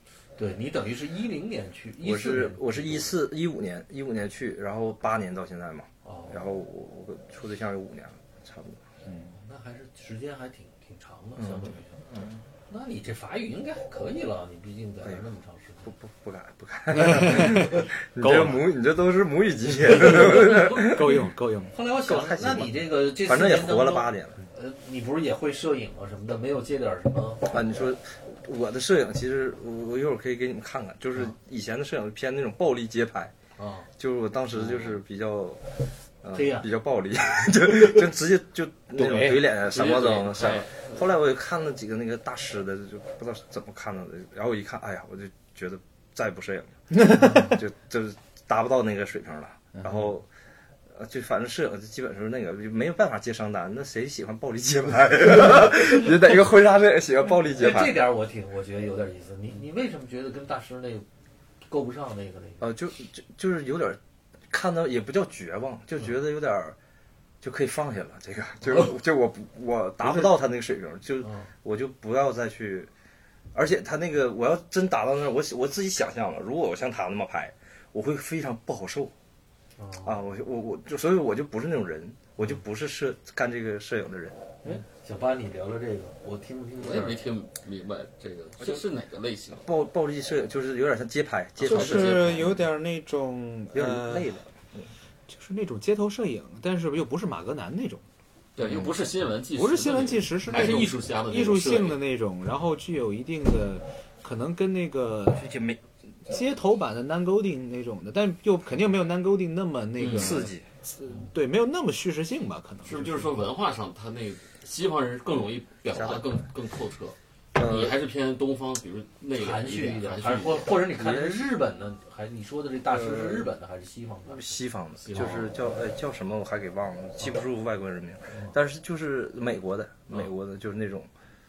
对你等于是一零年去，14我是年我是一四一五年一五年去，然后八年到现在嘛，哦，然后我我处对象有五年了，差不多。那还是时间还挺挺长的，相对来说。嗯，那你这法语应该还可以了，你毕竟在那儿那么长时间。不不不敢不敢，你这母你这都是母语级别的，够用够用。后来我想还，行那吧你这个这反正也四年当活了中八年了。呃，你不是也会摄影啊什么的，没有接点什么？啊，你说我的摄影，其实我我一会儿可以给你们看看，就是以前的摄影偏那种暴力街拍，啊，就是我当时就是比较。呃黑呀比较暴力， 就就直接就那种怼怼脸、闪光灯、直接怼闪哎。后来我就看了几个那个大师的，就不知道怎么看到的，然后我一看，哎呀，我就觉得再也不摄影了，就就是达不到那个水平了。然后，呃，就反正摄影就基本是那个就没有办法接商单，那谁喜欢暴力街拍？也得一个婚纱摄影喜欢暴力街这这拍。点我挺我觉得有点意思。你你为什么觉得跟大师那个够不上那个那个？呃，就就就是有点看到也不叫绝望，就觉得有点儿就可以放下了。这个就就我不我达不到他那个水平，就嗯我就不要再去。而且他那个我要真达到那儿，我我自己想象了，如果我像他那么拍，我会非常不好受啊，啊！我我我就所以我就不是那种人，我就不是摄干这个摄影的人。哎，小八，你聊聊这个，我听不听我得见？也没听明白这个，这是哪个类型？暴暴力摄影就是有点像街拍，街头就摄影，是有点那种有呃点，累了。就是那种街头摄影，但是又不是马格南那种，对，又不是新闻纪实，不是新闻纪实，是还那是种艺术家的艺术性的的那种，然后具有一定的可能跟那个就没街头版的 Nan Golding 那种的，但又肯定没有 Nan Golding 那么那个嗯刺，激，对，没有那么叙事性吧？可能是不是就是说文化上，他那个西方人更容易表达更更透彻，你呃，还是偏东方，比如内敛含蓄一一点，点，啊还含是蓄或一点。嗯呃或者你看的是日本的，还你说的这大师是日本的还是西方的？西方的，嗯方就是叫呃叫什么我还给忘了，记不住外国人名，但是就是美国的，美国的就是那种，